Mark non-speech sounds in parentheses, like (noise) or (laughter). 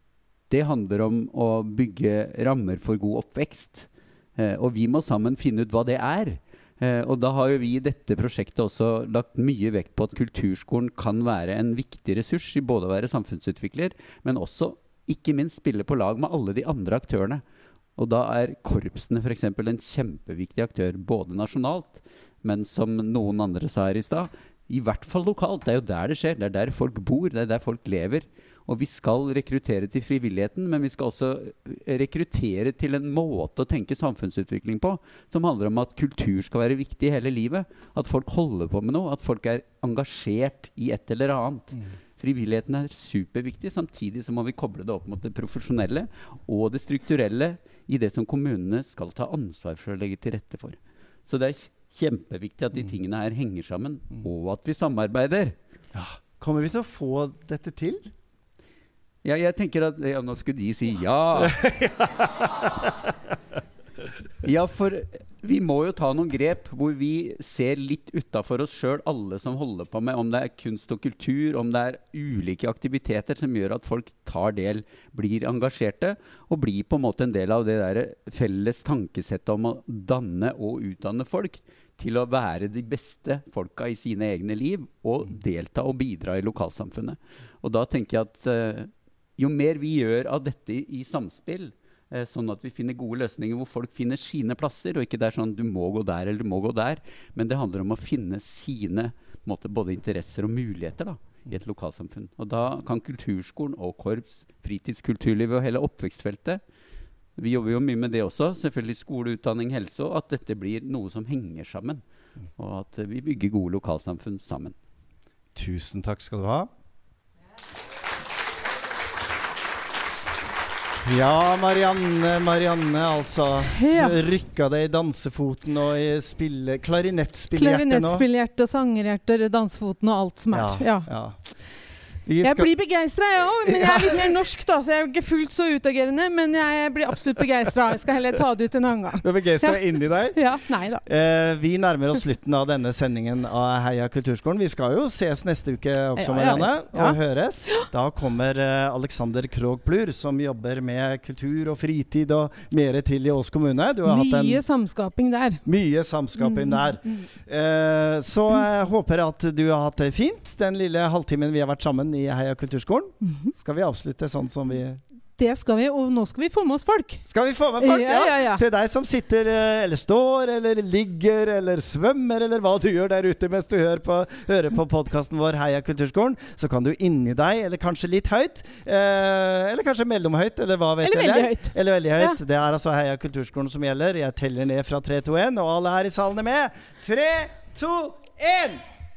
Det handler om å bygge rammer for god oppvekst. Eh, og vi må sammen finne ut hva det er. Eh, og da har jo vi i dette prosjektet også lagt mye vekt på at kulturskolen kan være en viktig ressurs i både å være samfunnsutvikler, men også ikke minst spille på lag med alle de andre aktørene. Og da er korpsene f.eks. en kjempeviktig aktør, både nasjonalt, men som noen andre sa her i stad, i hvert fall lokalt. Det er jo der det skjer. Det er der folk bor, det er der folk lever. Og vi skal rekruttere til frivilligheten, men vi skal også rekruttere til en måte å tenke samfunnsutvikling på som handler om at kultur skal være viktig hele livet. At folk holder på med noe, at folk er engasjert i et eller annet. Frivilligheten er superviktig, samtidig så må vi koble det opp mot det profesjonelle og det strukturelle i det som kommunene skal ta ansvar for å legge til rette for. Så det er kjempeviktig at de tingene her henger sammen, og at vi samarbeider. Kommer vi til å få dette til? Ja, jeg tenker at ja, Nå skulle de si ja. (laughs) Ja, for vi må jo ta noen grep hvor vi ser litt utafor oss sjøl, alle som holder på med om det er kunst og kultur, om det er ulike aktiviteter som gjør at folk tar del, blir engasjerte, og blir på en måte en del av det der felles tankesettet om å danne og utdanne folk til å være de beste folka i sine egne liv, og delta og bidra i lokalsamfunnet. Og da tenker jeg at eh, jo mer vi gjør av dette i, i samspill, eh, sånn at vi finner gode løsninger hvor folk finner sine plasser, og ikke det er sånn du må gå der eller du må gå der, men det handler om å finne sine måte, både interesser og muligheter da, i et lokalsamfunn. Og da kan kulturskolen og korps, fritidskulturlivet og hele oppvekstfeltet vi jobber jo mye med det også. Selvfølgelig skole, utdanning, helse. Og at dette blir noe som henger sammen. Og at vi bygger gode lokalsamfunn sammen. Tusen takk skal du ha. Ja, Marianne, Marianne, altså. Ja. Rykka det i dansefoten og i spille, klarinettspillehjertet nå. og sangerhjerter, dansefoten og alt som er. Ja. ja. Vi Jeg blir begeistra, jeg òg, men jeg er litt mer norsk, da, så jeg er ikke fullt så utagerende. Men jeg blir absolutt begeistra. Jeg skal heller ta det ut en annen gang. Du er begeistra Ja. inni deg? Ja, nei da. Eh, vi nærmer oss slutten av denne sendingen av Heia kulturskolen. Vi skal jo ses neste uke også, Marianne, ja. og høres. Da kommer eh, Alexander Krogh Plur, som jobber med kultur og fritid og mer til i Ås kommune. Du har hatt en Mye samskaping der. mye samskaping Mm, der. mm. Eh, så jeg håper at du har hatt det fint den lille halvtimen vi har vært sammen i Heia kulturskolen. Mhm. Skal vi avslutte sånn som vi Det skal vi, og nå skal vi få med oss folk. Skal vi få med folk? Ja, ja, ja. Til deg som sitter eh, eller står eller ligger eller svømmer eller hva du gjør der ute mens du hører på, hører på podkasten vår Heia kulturskolen, så kan du inni deg, eller kanskje litt høyt, eh, eller kanskje mellomhøyt, eller hva vet Eller jeg. veldig høyt. Eller veldig høyt. Det er altså Heia kulturskolen som gjelder. Jeg teller ned fra 3, 2, 1, og alle her i salen er med. 3, 2, 1!